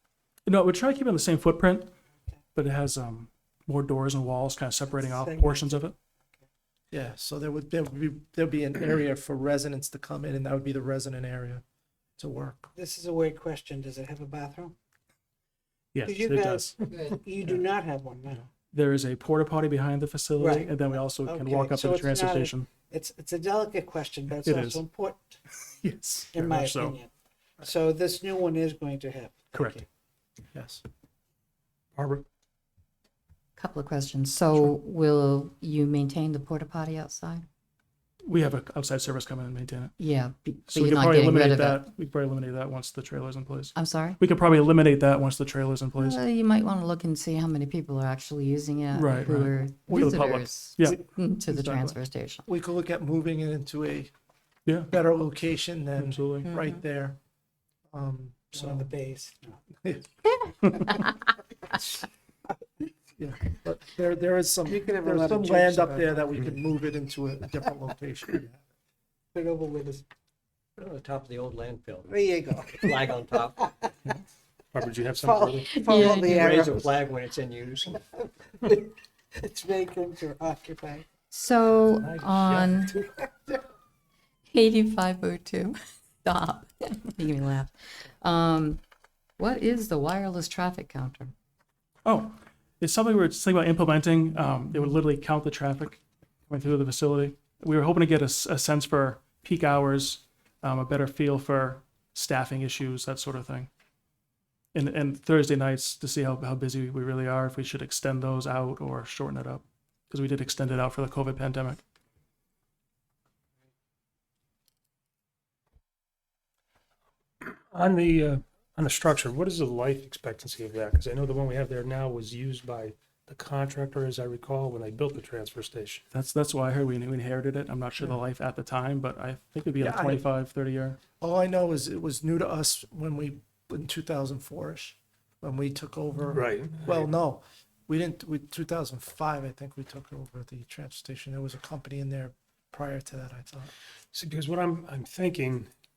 No, we're trying to keep it on the same footprint, but it has um, more doors and walls kind of separating off Segment. portions of it. yeah, so there would there would be there'd be an area for residents to come in and that would be the resident area to work. This is a weird question. Does it have a bathroom? Yes, you it guys- does. You do not have one now. There is a porta potty behind the facility, Right. and then we also can walk Okay, up to so the it's transfer not a- station. It's, it's a delicate question, but it's It is. also important, Yes, very in my much so. opinion. So this new one is going to have. Thank Correct. you. Yes. Barbara, Couple of questions. So will you maintain the porta potty outside? we have an outside service come in and maintain it. Yeah, b- but So we you're could not probably getting rid eliminate of it. that. We could probably eliminate that once the trailer's in place. I'm sorry? We could probably eliminate that once the trailer's in place. Well, you might want to look and see how many people are actually using it, Right, who right. are For the public. visitors Yeah. to Exactly. the transfer station. We could look at moving it into a Yeah, better location than absolutely. Mm-hmm. right there. Um, It's on the so, base. yeah, but there, there is some, You can have a there's lot of some jokes land up about there it. that we could move it into a different location. Put it over with this. Put it on the top of the old landfill, There you go. flag on top, Barbara, do you have Follow, something? follow the raise a arrow. flag when it's in use. It's vacant or occupied. So on eighty-five oh two, stop, making me laugh. Um, what is the wireless traffic counter? Oh, it's something we were thinking about implementing. Um, it would literally count the traffic coming through the facility. We were hoping to get a, s- a sense for peak hours, um, a better feel for staffing issues, that sort of thing. And, and Thursday nights to see how, how busy we really are, if we should extend those out or shorten it up. Because we did extend it out for the COVID pandemic. On the, uh, on the structure, what is the life expectancy of that? Because I know the one we have there now was used by the contractor, as I recall, when they built the transfer station. That's, that's why I heard we inherited it. I'm not sure the life at the time, but I think it'd be Yeah, like I- 25, 30 year. All I know is it was new to us when we, in two thousand four-ish, when we took over. Right. Well, no, we didn't, we, two thousand five, I think we took over the transfer station. There was a company in there prior to that, I thought. See, because what I'm, I'm thinking,